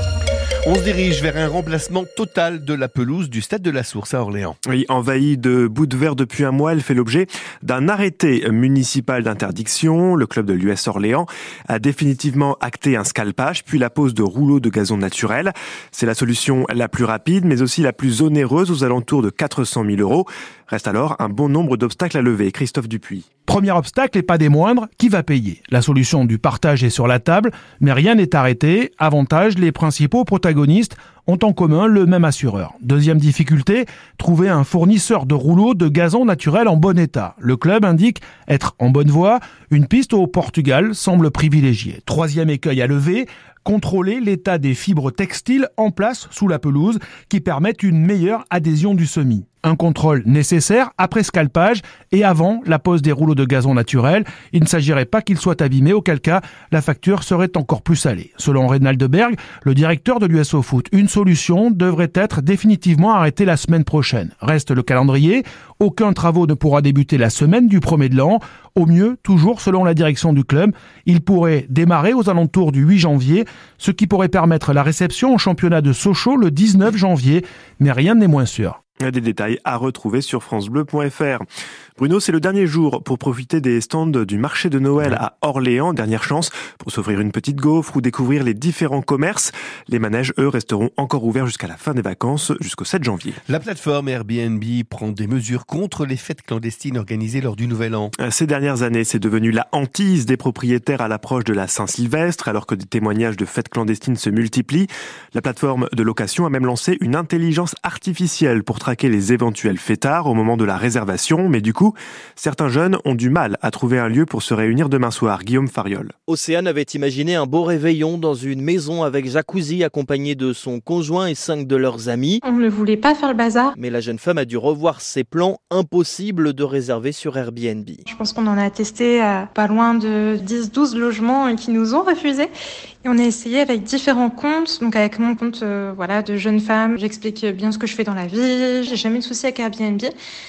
On se dirige vers un remplacement total de la pelouse du stade de la Source à Orléans. Oui, envahie de bouts de verre depuis un mois, elle fait l'objet d'un arrêté municipal d'interdiction. Le club de l'US Orléans a définitivement acté un scalpage, puis la pose de rouleaux de gazon naturel. C'est la solution la plus rapide, mais aussi la plus onéreuse aux alentours de 400 000 euros. Reste alors un bon nombre d'obstacles à lever. Christophe Dupuis. Premier obstacle et pas des moindres, qui va payer La solution du partage est sur la table, mais rien n'est arrêté. Avantage, les principaux protagonistes ont en commun le même assureur. Deuxième difficulté, trouver un fournisseur de rouleaux de gazon naturel en bon état. Le club indique être en bonne voie. Une piste au Portugal semble privilégiée. Troisième écueil à lever, contrôler l'état des fibres textiles en place sous la pelouse qui permettent une meilleure adhésion du semis un contrôle nécessaire après scalpage et avant la pose des rouleaux de gazon naturel. Il ne s'agirait pas qu'ils soient abîmés, auquel cas la facture serait encore plus salée. Selon Reynald Berg, le directeur de l'USO Foot, une solution devrait être définitivement arrêtée la semaine prochaine. Reste le calendrier. Aucun travaux ne pourra débuter la semaine du premier de l'an. Au mieux, toujours selon la direction du club, il pourrait démarrer aux alentours du 8 janvier, ce qui pourrait permettre la réception au championnat de Sochaux le 19 janvier, mais rien n'est moins sûr. Des détails à retrouver sur francebleu.fr. Bruno, c'est le dernier jour pour profiter des stands du marché de Noël à Orléans. Dernière chance pour s'offrir une petite gaufre ou découvrir les différents commerces. Les manèges, eux, resteront encore ouverts jusqu'à la fin des vacances, jusqu'au 7 janvier. La plateforme Airbnb prend des mesures contre les fêtes clandestines organisées lors du Nouvel An. Ces dernières années, c'est devenu la hantise des propriétaires à l'approche de la Saint-Sylvestre, alors que des témoignages de fêtes clandestines se multiplient. La plateforme de location a même lancé une intelligence artificielle pour traquer les éventuels fêtards au moment de la réservation, mais du coup, certains jeunes ont du mal à trouver un lieu pour se réunir demain soir. Guillaume Fariol. Océane avait imaginé un beau réveillon dans une maison avec jacuzzi accompagné de son conjoint et cinq de leurs amis. On ne voulait pas faire le bazar. Mais la jeune femme a dû revoir ses plans, impossible de réserver sur Airbnb. Je pense qu'on en a testé à pas loin de 10-12 logements qui nous ont refusé. Et on a essayé avec différents comptes, donc avec mon compte euh, voilà de jeune femme, j'explique bien ce que je fais dans la vie, j'ai jamais eu de souci avec Airbnb.